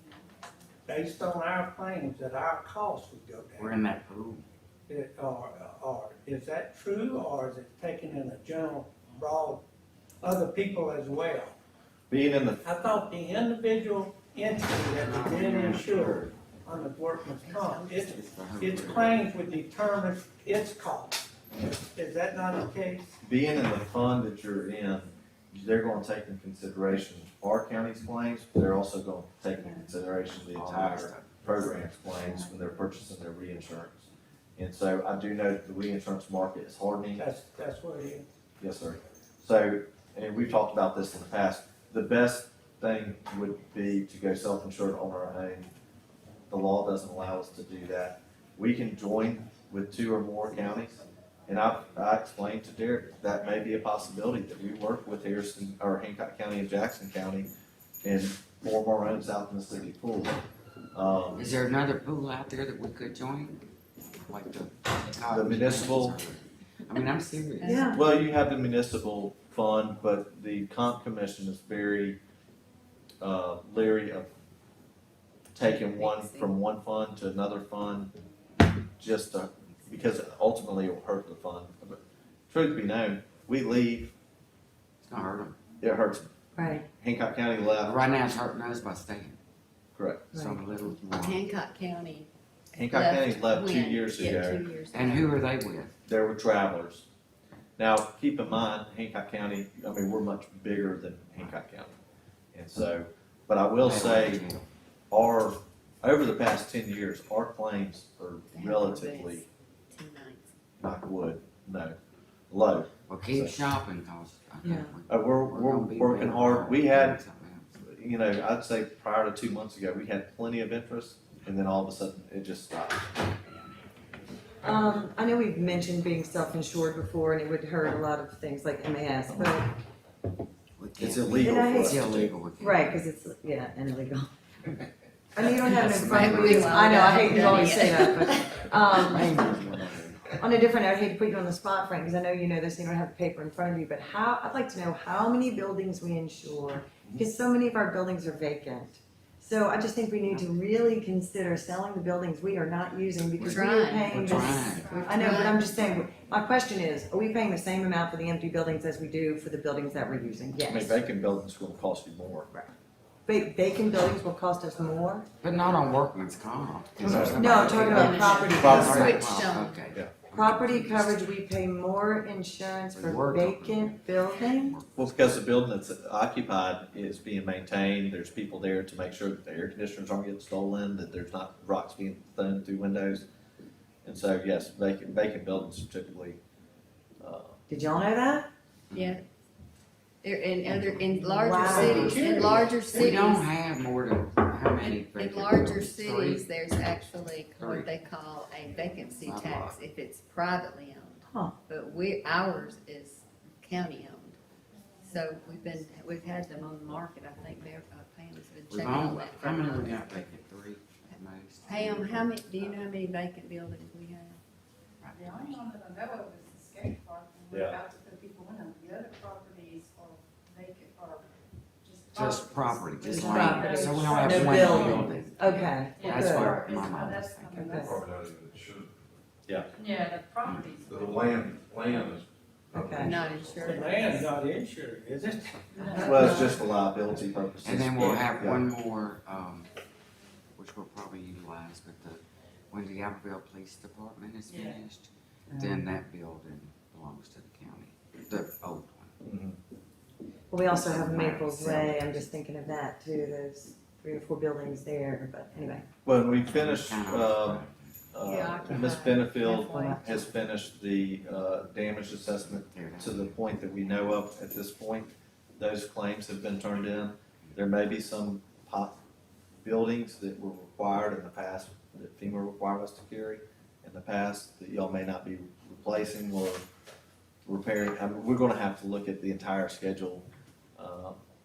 Based on our claims, that our costs would go We're down. in that pool. It- Or, or, is that true, or is it taken in a general, broad, other people as well? Being in the, I thought the individual entity that was being insured on the workman's comp, its, its claims would determine its cost. Is that not the case? being in the fund that you're in, they're gonna take into consideration our county's claims, but they're also gonna take into consideration the entire program's claims when they're purchasing their reinsurance. And so I do know that the reinsurance market is hardening, That's, that's what it is. Yes, sir. So, and we've talked about this in the past, the best thing would be to go self-insured on our own. The law doesn't allow us to do that. We can join with two or more counties. And I, I explained to Derek, that may be a possibility that we work with Harrison, or Hancock County and Jackson County and form our own South Mississippi pool. Um, Is there another pool out there that we could join? Like the. The municipal- I mean, I'm serious. Yeah. Well, you have the municipal fund, but the comp commission is very, uh, leery of taking one, from one fund to another fund, just to, because ultimately it will hurt the fund. But Truth be known, we leave, It's gonna hurt them. it hurts, Right, Hancock County left, Right now, it's hurting us by staying, correct. so I'm a little. Hancock County. Hancock County left two when? years Yeah, ago, two years And ago. who are they with? there were travelers. Now, keep in mind, Hancock County, I mean, we're much bigger than Hancock County. And so, but I will say, our, over the past ten years, our claims are They have relatively, two nights. knock wood, no, low. Well, keep shopping, cause I think Yeah. we- Uh, we're, we're gonna be working better hard. off We doing had, something else. you know, I'd say prior to two months ago, we had plenty of interest, and then all of a sudden, it just stopped. Um, I know we've mentioned being self-insured before and it would hurt a lot of things like MAS, but, We can't It's be- illegal for And I- us It's to do. illegal. we can't. right, cause it's, yeah, and illegal. I know you don't have it That's in front of maybe you, why I know, I we hate you haven't always done say it that, but, um, Rangers are illegal. on a different, note, I'd hate to put you on the spot, Frank, cause I know you know this, you don't have the paper in front of you, but how, I'd like to know how many buildings we insure, cause so many of our buildings are vacant. So I just think we need to really consider selling the buildings we are not using because we are trying. paying We're this trying. I know, but I'm just saying, my question is, are we paying the same amount for the empty buildings as we do for the buildings that we're using? I mean, Yes. vacant buildings will cost you more. Ba- Vacant buildings will cost us more? But not on workman's comp. No, I'm talking about property Property. coverage. Switched on. Okay. Yeah. Property coverage, we pay more insurance We for work on it. vacant buildings? Well, because the building that's occupied is being maintained, there's people there to make sure that the air conditioners aren't getting stolen, that there's not rocks being thrown through windows. And so, yes, vacant, vacant buildings are typically, uh, Did y'all know that? Yeah. There, in other, in Wow. larger cities, in larger We cities, don't have more than how many? in vacant larger buildings? Three? cities, there's actually Three. what they call a vacancy Not a tax if it's privately Huh. owned. But we, ours is county owned. So we've been, we've had them on the market, I think Mayor, uh, Pam's been We've checking on only, that. for how a many we while. got vacant? Three at most. Pam, how many, do you know how many vacant buildings we have? The only one that I know of is the skate park, and we're Yeah. about to put people in them, the other properties are vacant, are just. Just property, properties. just Just land. property. So we don't have No one building. building. Okay, Yeah, That's good. where it's- my mind that's- was I mean, thinking. that's- Probably not even insured. Yeah, the properties. uh, The land, land is. Okay. Not The insured. land's not insured, is it? well, it's just for liability purposes. And then we'll have Yeah. one more, um, which we'll probably utilize, but the, when the Albertville Police Department is Yeah. finished, then that building belongs to the county, the old one. Mhm. Well, We also have Maples Way, I'm just thinking of that too, those three or four buildings there, but anyway. When we finish, Kind of um, occupied. uh, Yeah, Ms. occupied. Benefield Halfway. has finished the, uh, damage assessment There it to is. the point that we know of at this point. Those claims have been turned in. There may be some pop buildings that were required in the past, that FEMA required us to carry in the past, that y'all may not be replacing or repairing. I mean, we're gonna have to uh, look at the entire schedule, um,